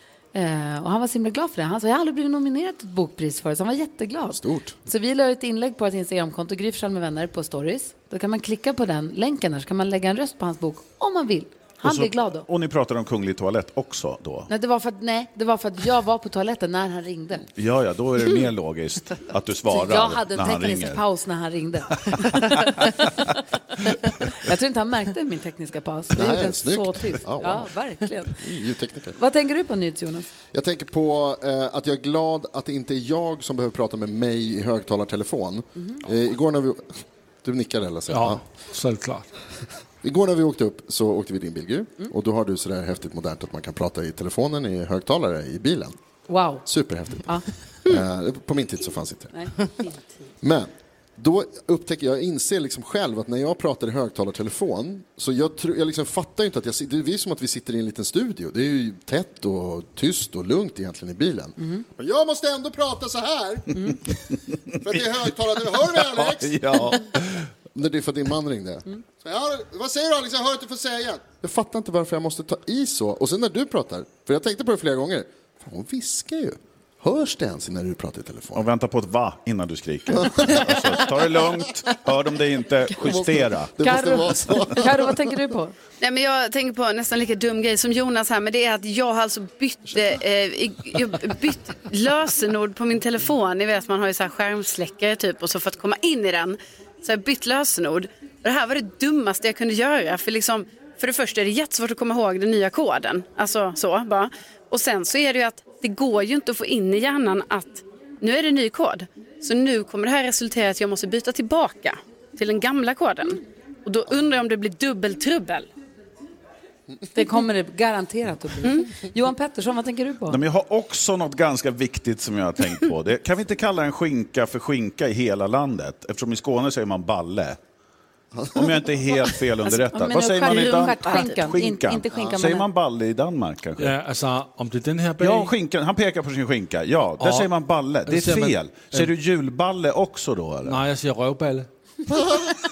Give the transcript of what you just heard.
Eh, och han var så himla glad för det. Han sa jag har aldrig blivit nominerad till ett bokpris förut. Så han var jätteglad. Stort. Så vi la ett inlägg på vårt Instagramkonto, Gry Forssell med vänner, på stories. Då kan man klicka på den länken där så kan man lägga en röst på hans bok om man vill. Han Och så- blir glad då. Och ni pratar om kunglig toalett också då? Nej det, var för att, nej, det var för att jag var på toaletten när han ringde. Ja, ja, då är det mer logiskt att du svarar Så Typ, jag hade när en han teknisk ringer. paus när han ringde. jag tror inte han märkte min tekniska paus. Det Nej, gjorde den snyggt. så tyst. Ja, wow. Ja, verkligen. Ljudtekniker. Vad tänker du på nytt, Jonas? Mm, Jag tänker på eh, att jag är glad att det inte är jag som behöver prata med mig i högtalartelefon. Mhm. Eh, igår när vi... Du nickar eller så? Ja, självklart. Igår när vi åkte upp så åkte vi din bil, Gry. Och då har du sådär häftigt modernt att man kan prata i telefonen i högtalare i bilen. Wow. Superhäftigt. Ja. Eh, på min tid så fanns inte det. Nej. Men då upptäcker jag, jag inser liksom själv att när jag pratar i högtalartelefon så jag, tro, jag liksom fattar ju inte att jag sitter, det är som att vi sitter i en liten studio. Det är ju tätt och tyst och lugnt egentligen i bilen. Mm. Men Jag måste ändå prata så här. För att det är högtalare. Hör du mig Alex? Ja. När det är för att din man ringde. Så jag hör- vad säger du Alex? Jag hör att du får säga. Jag fattar inte varför jag måste ta i så. Och sen när du pratar, för jag tänkte på det flera gånger. Fan, hon viskar ju. Hörs det ens när du pratar i telefon? Och vänta på ett va innan du skriker. alltså, ta det lugnt, hör de dig inte, justera. Karo, vad tänker du på? Nej, men jag tänker på nästan lika dum grej som Jonas här, men det är att jag har alltså bytt, eh, i- jag bytt lösenord på min telefon. Ni vet, man har ju så här skärmsläckare typ och så för att komma in i den så har jag bytt lösenord. Och det här var det dummaste jag kunde göra, för liksom, för det första är det jättesvårt att komma ihåg den nya koden. Alltså så bara. Och sen så är det ju att det går ju inte att få in i hjärnan att nu är det ny kod. Så nu kommer det här resultera i att jag måste byta tillbaka till den gamla koden. Och då undrar jag om det blir dubbeltrubbel. Det kommer det garanterat att Mm. bli. Johan Pettersson, vad tänker du på? Nej, men jag har också något ganska viktigt som jag har tänkt på. Det, kan vi inte kalla en skinka för skinka i hela landet? Eftersom i Skåne säger man balle. Om jag inte är helt fel underrättad. Alltså, men Vad säger man i stjärt- Dan- stjärtskinkan. In- inte skinkan, men- Säger man balle i Danmark kanske? Ja, alltså, om det är den här bag... Ja, skinkan. Han pekar på sin skinka. Ja, där Ja. säger man balle. Det är Där säger man- fel. Säger du julballe också då eller? Nej, jag säger rövballe.